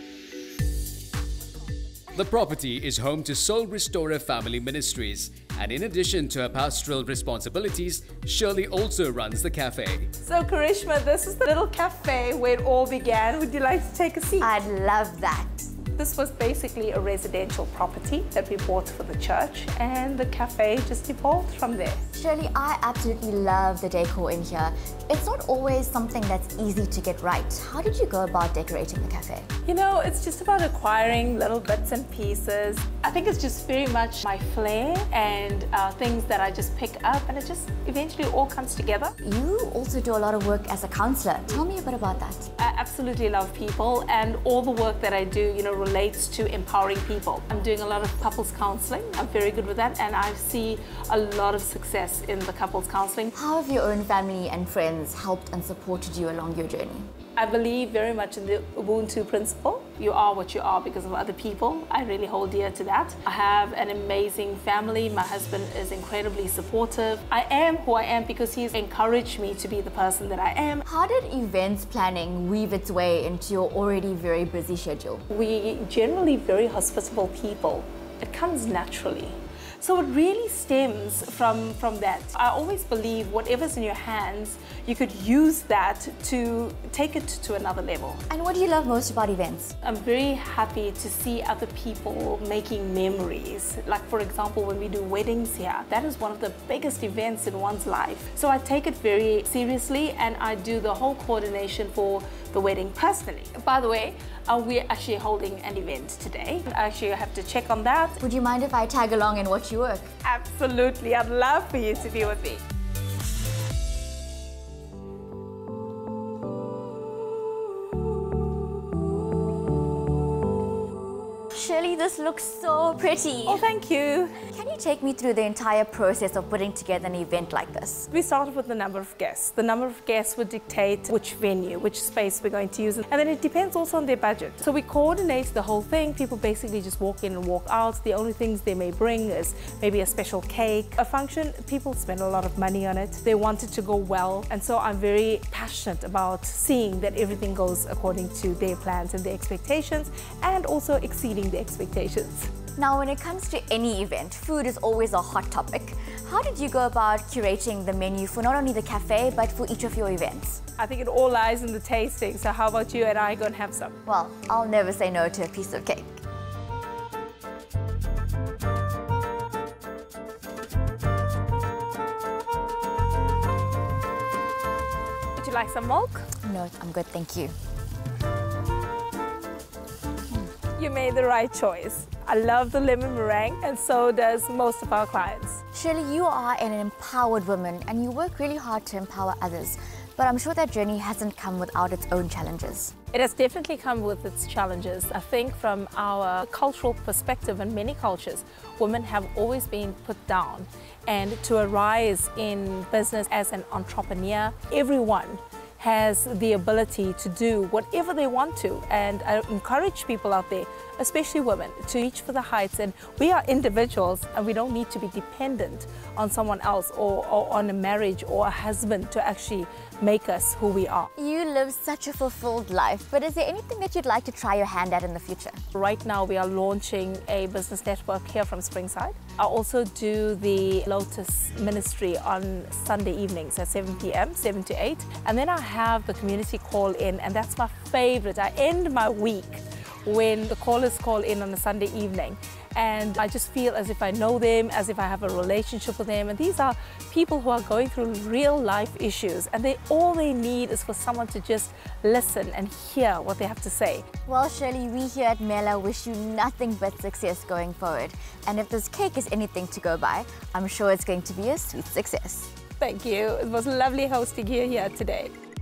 The property is home to Soul Restorer Family Ministries, and in addition to her pastoral responsibilities, Shirley also runs the cafe. So, Karishma, this is the little cafe where it all began. Would you like to take a seat? I'd love that. This was basically a residential property that we bought for the church, and the cafe just evolved from there. Shirley, I absolutely love the decor in here. It's not always something that's easy to get right. How did you go about decorating the cafe? You know, it's just about acquiring little bits and pieces. I think it's just very much my flair and uh, things that I just pick up, and it just eventually all comes together. You also do a lot of work as a counselor. Tell me a bit about that. I absolutely love people, and all the work that I do, you know, relates to empowering people. I'm doing a lot of couples counseling. I'm very good with that, and I see a lot of success in the couples counseling. How have your own family and friends helped and supported you along your journey? I believe very much in the Ubuntu principle. You are what you are because of other people. I really hold dear to that. I have an amazing family. My husband is incredibly supportive. I am who I am because he's encouraged me to be the person that I am. How did events planning weave its way into your already very busy schedule? We generally very hospitable people. It comes naturally. So it really stems from, from that. I always believe whatever's in your hands, you could use that to take it to another level. And what do you love most about events? I'm very happy to see other people making memories. Like, for example, when we do weddings here, that is one of the biggest events in one's life. So I take it very seriously and I do the whole coordination for the wedding personally. By the way, uh, we're actually holding an event today. Actually, I actually have to check on that. Would you mind if I tag along and watch you work? Absolutely, I'd love for you to be with me. This looks so pretty. Oh, thank you. Can you take me through the entire process of putting together an event like this? We started with the number of guests. The number of guests would dictate which venue, which space we're going to use. And then it depends also on their budget. So we coordinate the whole thing. People basically just walk in and walk out. The only things they may bring is maybe a special cake. A function, people spend a lot of money on it. They want it to go well. And so I'm very passionate about seeing that everything goes according to their plans and their expectations and also exceeding the expectations. Now, when it comes to any event, food is always a hot topic. How did you go about curating the menu for not only the cafe, but for each of your events? I think it all lies in the tasting. So how about you and I go and have some? Well, I'll never say no to a piece of cake. Would you like some milk? No, I'm good, thank you. You made the right choice. I love the lemon meringue, and so does most of our clients. Shirley, you are an empowered woman and you work really hard to empower others. But I'm sure that journey hasn't come without its own challenges. It has definitely come with its challenges. I think from our cultural perspective in many cultures, women have always been put down. And to arise in business as an entrepreneur, everyone has the ability to do whatever they want to. And I encourage people out there, especially women, to reach for the heights. And we are individuals and we don't need to be dependent on someone else or, or on a marriage or a husband to actually make us who we are. You live such a fulfilled life, but is there anything that you'd like to try your hand at in the future? Right now, we are launching a business network here from Springside. I also do the Lotus Ministry on Sunday evenings at 7 p.m., 7 to 8. And then I have the community call in, and that's my favorite. I end my week when the callers call in on a Sunday evening and I just feel as if I know them, as if I have a relationship with them. And these are people who are going through real life issues, and they all they need is for someone to just listen and hear what they have to say. Well, Shirley, we here at Mela wish you nothing but success going forward. And if this cake is anything to go by, I'm sure it's going to be a sweet success. Thank you. It was lovely hosting you here today.